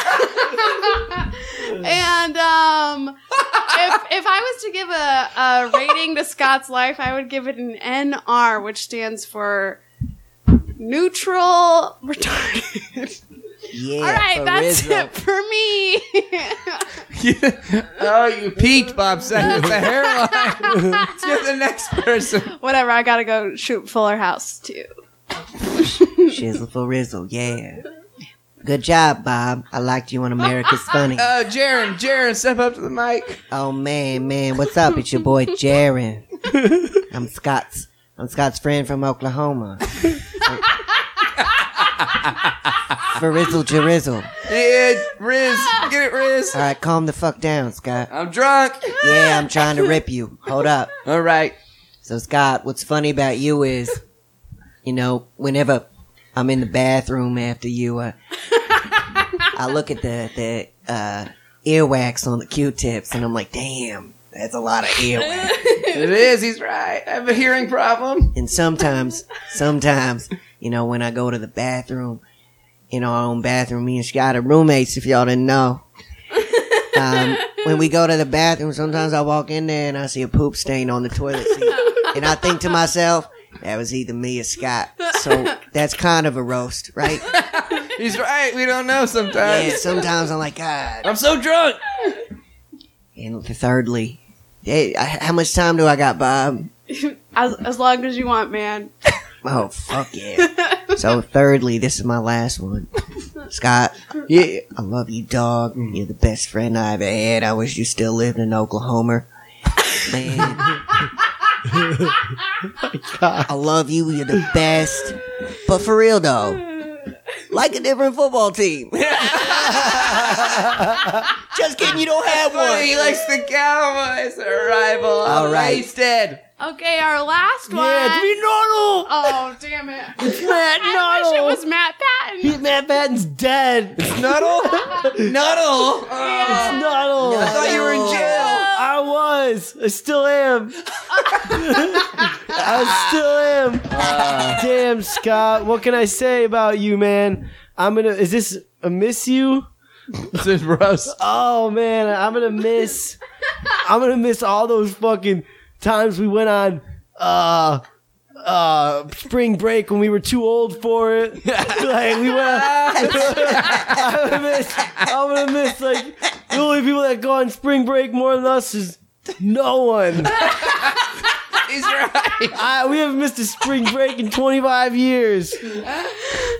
and um, if, if I was to give a, a rating to Scott's life, I would give it an NR, which stands for neutral retarded. Yeah. All right, that's charisma. it for me. oh, you peaked, Bob. Saget. It's a hairline. Let's go to the next person. Whatever, I gotta go shoot Fuller House too. Shizzle for Rizzle, yeah. Good job, Bob. I liked you on America's Funny. Uh, Jaren, Jaren, step up to the mic. Oh man, man, what's up? It's your boy Jaron. I'm Scott's. I'm Scott's friend from Oklahoma. Farizzle Jarizzle. Yeah, Riz, get it, Riz. All right, calm the fuck down, Scott. I'm drunk. Yeah, I'm trying to rip you. Hold up. All right. So Scott, what's funny about you is, you know, whenever I'm in the bathroom after you, uh, I look at the the uh, earwax on the Q-tips, and I'm like, damn, that's a lot of earwax. It is. He's right. I have a hearing problem. And sometimes, sometimes, you know, when I go to the bathroom, in our own bathroom, me and Scott are roommates, if y'all didn't know. Um, when we go to the bathroom, sometimes I walk in there and I see a poop stain on the toilet seat. And I think to myself, that was either me or Scott. So that's kind of a roast, right? He's right. We don't know sometimes. Yeah, sometimes I'm like, God. I'm so drunk. And thirdly, hey, I- how much time do I got, Bob? As, as long as you want, man. Oh, fuck yeah. so thirdly, this is my last one. Scott, Yeah. Mm. I love you, dog. You're the best friend I ever had. I wish you still lived in Oklahoma. Man. I love you. You're the best. But for real, though, like a different football team. Just kidding, you don't have one. He likes the Cowboys. They're rival. All right. He's dead. Okay, our last one. Yeah, it's me, Noddle. oh, damn it. Matt I wish it Noddle. was Matt Patton. Matt Patton's dead. It's Nuddle? Nuddle? Oh, Noddle. I thought you were Oh, in jail. I was. I still am. I still am. Damn, Scott. What can I say about you, man? I'm gonna. Is this a miss you? This is roast. Oh man, I'm gonna miss. I'm gonna miss all those fucking times we went on. Uh. Uh, spring break when we were too old for it. like we went. I'm gonna miss. I'm gonna miss. Like the only people that go on spring break more than us is no one. He's right. I, we haven't missed a spring break in 25 years.